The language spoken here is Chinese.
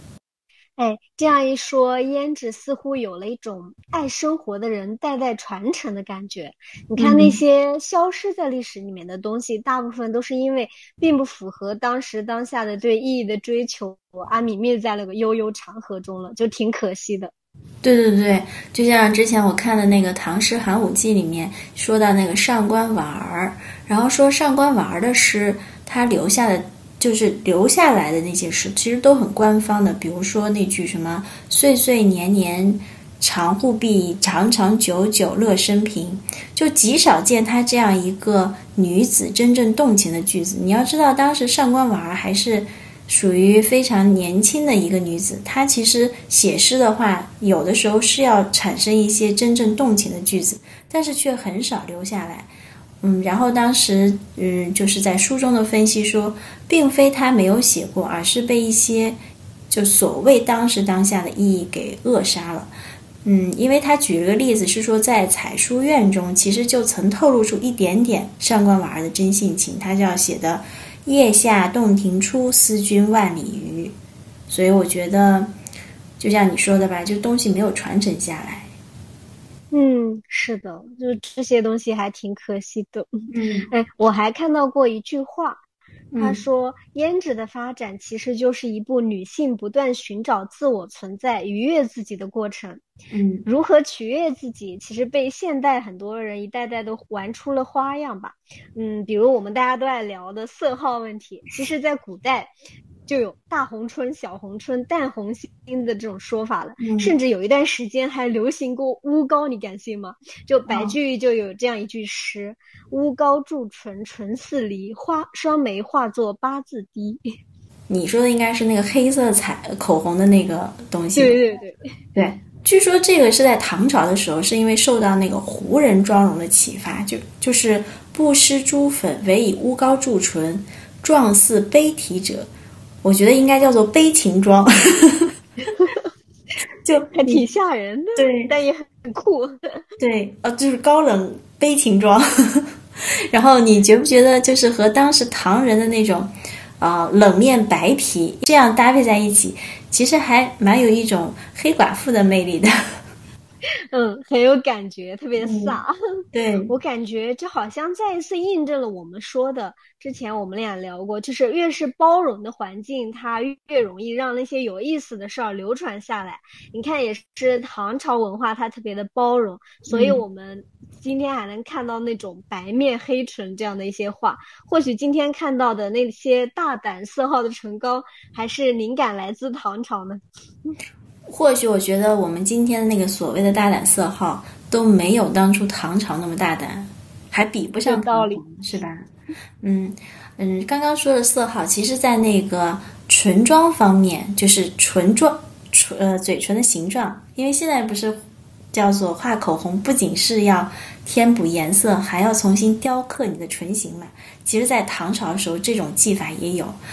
哎，这样一说，胭脂似乎有了一种爱生活的人代代传承的感觉。你看那些消失在历史里面的东西，大部分都是因为并不符合当时当下的对意义的追求，而泯灭在了个悠悠长河中了，就挺可惜的。对对对，就像之前我看的那个《唐诗寒武纪》里面说到那个上官婉儿，然后说上官婉儿的诗，他留下的。就是留下来的那些诗，其实都很官方的。比如说那句什么“岁岁年年常护臂，长长久久乐生平”，就极少见她这样一个女子真正动情的句子。你要知道，当时上官婉儿还是属于非常年轻的一个女子，她其实写诗的话，有的时候是要产生一些真正动情的句子，但是却很少留下来。嗯，然后当时，嗯，就是在书中的分析说，并非他没有写过，而是被一些就所谓当时当下的意义给扼杀了。嗯，因为他举了个例子，是说在采书院中，其实就曾透露出一点点上官婉儿的真性情，他就要写的“夜下洞庭初，思君万里余”。所以我觉得，就像你说的吧，就东西没有传承下来。嗯，是的，就这些东西还挺可惜的。嗯，哎，我还看到过一句话，他说胭脂的发展其实就是一部女性不断寻找自我存在、愉悦自己的过程。嗯，如何取悦自己，其实被现代很多人一代代都玩出了花样吧。嗯，比如我们大家都爱聊的色号问题，其实在古代。就有大红春、小红春、淡红心的这种说法了，甚至有一段时间还流行过乌膏，你敢信吗？就白居易就有这样一句诗：“乌膏驻唇唇似梨，花双眉化作八字低。”你说的应该是那个黑色彩口红的那个东西。对对对对，据说这个是在唐朝的时候，是因为受到那个胡人妆容的启发，就就是不施朱粉，唯以乌膏注唇，状似悲啼者。我觉得应该叫做悲情妆，就还挺吓人的，对，但也很酷。对，呃，就是高冷悲情妆。然后你觉不觉得，就是和当时唐人的那种啊冷面白皮这样搭配在一起？其实还蛮有一种黑寡妇的魅力的，嗯，很有感觉，特别飒。对我感觉就好像再一次印证了我们说的，之前我们俩聊过，就是越是包容的环境，它越容易让那些有意思的事儿流传下来。你看，也是唐朝文化，它特别的包容，所以我们今天还能看到那种白面黑唇这样的一些画。或许今天看到的那些大胆色号的唇膏，还是灵感来自唐朝呢？或许我觉得我们今天的那个所谓的大胆色号都没有当初唐朝那么大胆，还比不上道理，是吧？嗯嗯，刚刚说的色号，其实在那个唇妆方面，就是唇妆唇呃嘴唇的形状，因为现在不是叫做画口红，不仅是要填补颜色，还要重新雕刻你的唇形嘛。其实，在唐朝的时候，这种技法也有。